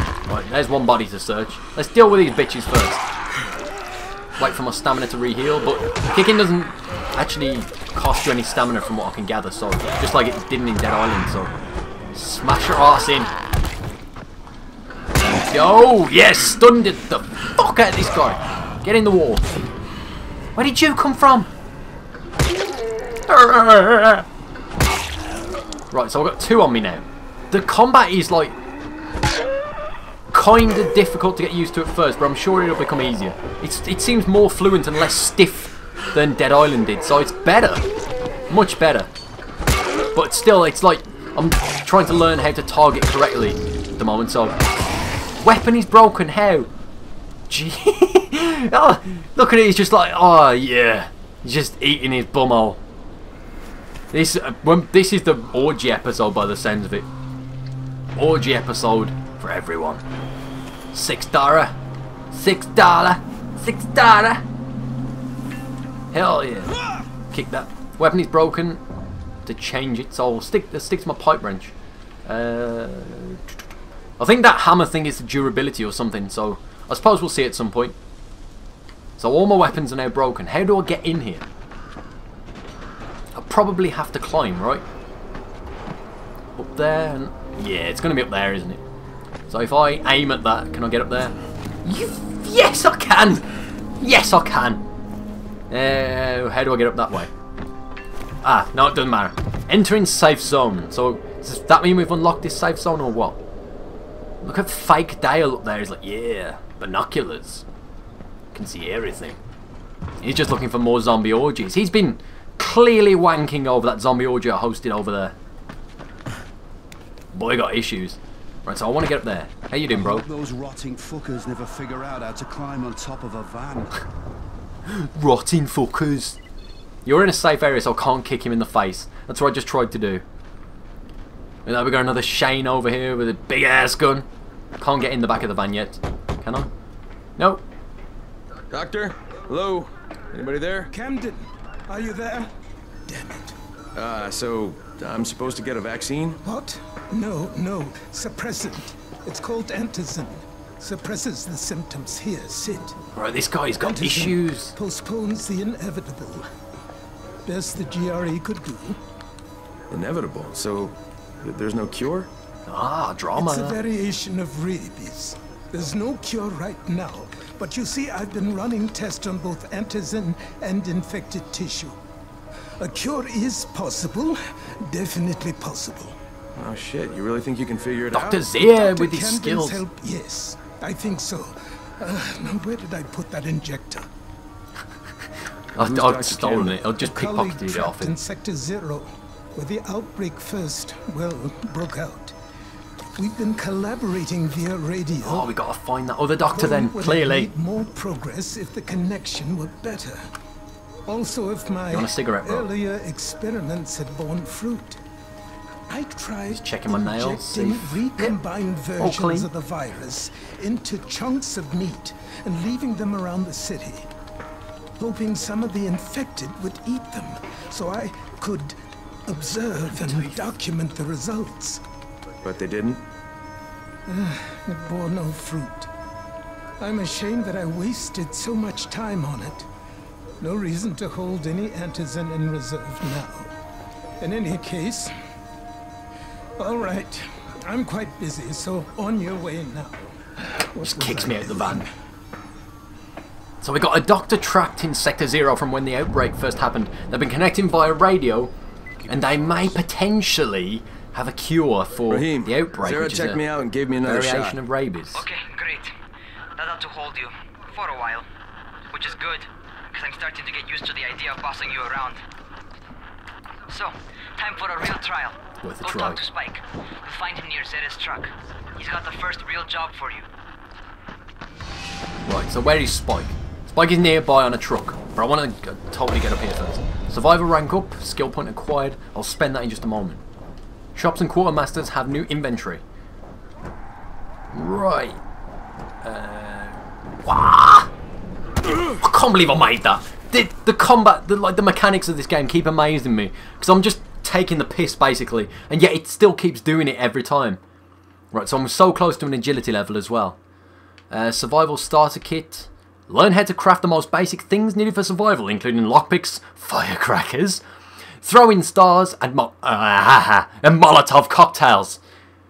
Right, there's one body to search. Let's deal with these bitches first. Wait for my stamina to reheal, but kicking doesn't actually cost you any stamina from what I can gather, so just like it didn't in Dead Island, so smash your ass in. Oh, yes, stunned the fuck out of this guy. Get in the wall. Where did you come from? Right, so I've got two on me now. The combat is like kind of difficult to get used to at first, but I'm sure it'll become easier. It's, it seems more fluent and less stiff than Dead Island did, so it's better. Much better. But still, it's like I'm trying to learn how to target correctly at the moment, so Weapon is broken. How? Gee. oh, look at it. He's just like, oh yeah. He's just eating his bumhole. This uh, when, this is the orgy episode by the sounds of it. Orgy episode for everyone. Six dollar. Six dollar. Six dollar. Hell yeah. Kick that. Weapon is broken. To change it, so I'll stick, stick to my pipe wrench. Uh, I think that hammer thing is the durability or something, so I suppose we'll see at some point. So all my weapons are now broken. How do I get in here? I probably have to climb, right? Up there, and yeah, it's going to be up there, isn't it? So if I aim at that, can I get up there? You, yes, I can! Yes, I can! Uh, how do I get up that way? Ah, no, it doesn't matter. Entering safe zone. So, does that mean we've unlocked this safe zone or what? Look at fake Dale up there. He's like, yeah, binoculars. Can see everything. He's just looking for more zombie orgies. He's been clearly wanking over that zombie orgy I hosted over there. Boy got issues. Right, so I want to get up there. How you doing, bro? Those rotting fuckers never figure out how to climb on top of a van. rotting fuckers. You're in a safe area, so I can't kick him in the face. That's what I just tried to do. And now we got another Shane over here with a big ass gun. Can't get in the back of the van yet. Can I? No. Doctor? Hello? Anybody there? Camden, are you there? Damn it. Uh, so I'm supposed to get a vaccine? What? No, no. Suppressant. It's called antizin. Suppresses the symptoms. Here, sit. Right, this guy's got antizin issues. Postpones the inevitable. Best the GRE could do. Inevitable? So there's no cure? Ah, drama. It's a variation of rabies. There's no cure right now, but you see, I've been running tests on both antizin and infected tissue. A cure is possible, definitely possible. Oh shit, you really think you can figure it Dr. out? Dr. Zere with his skills. help, yes, I think so. Uh, now where did I put that injector? I've, I've stolen it. I'll just pickpocketed it off him. in Sector Zero, where the outbreak first, well, broke out. We've been collaborating via radio. Oh, we gotta find that other doctor then, clearly. more progress if the connection were better. Also, if my earlier experiments had borne fruit. I tried checking my nails, injecting recombined versions of the virus into chunks of meat and leaving them around the city, hoping some of the infected would eat them, so I could observe and document the results. But they didn't? it bore no fruit. I'm ashamed that I wasted so much time on it. No reason to hold any antizin in reserve now. In any case, all right. I'm quite busy, so on your way now. Just kicks me out of the van. So we got a doctor trapped in Sector Zero from when the outbreak first happened. They've been connecting via radio, and they may potentially have a cure for Raheem, the outbreak, Zara which checked me out and gave me another variation shot. of rabies. Okay, great. That ought to hold you. For a while. Which is good, because I'm starting to get used to the idea of bossing you around. So, time for a real trial. Worth a Go talk to Spike. You'll find him near Zeta's truck. He's got the first real job for you. Right, so where is Spike? Spike is nearby on a truck, but I want to totally get up here first. Survivor rank up, skill point acquired. I'll spend that in just a moment. Shops and quartermasters have new inventory. Right. Uh, wah! I can't believe I made that. The, the combat, the, like the mechanics of this game keep amazing me because I'm just taking the piss basically, and yet it still keeps doing it every time. Right, so I'm so close to an agility level as well. Uh, survival starter kit. Learn how to craft the most basic things needed for survival, including lockpicks, firecrackers, throwing stars, and mo- uh, and Molotov cocktails.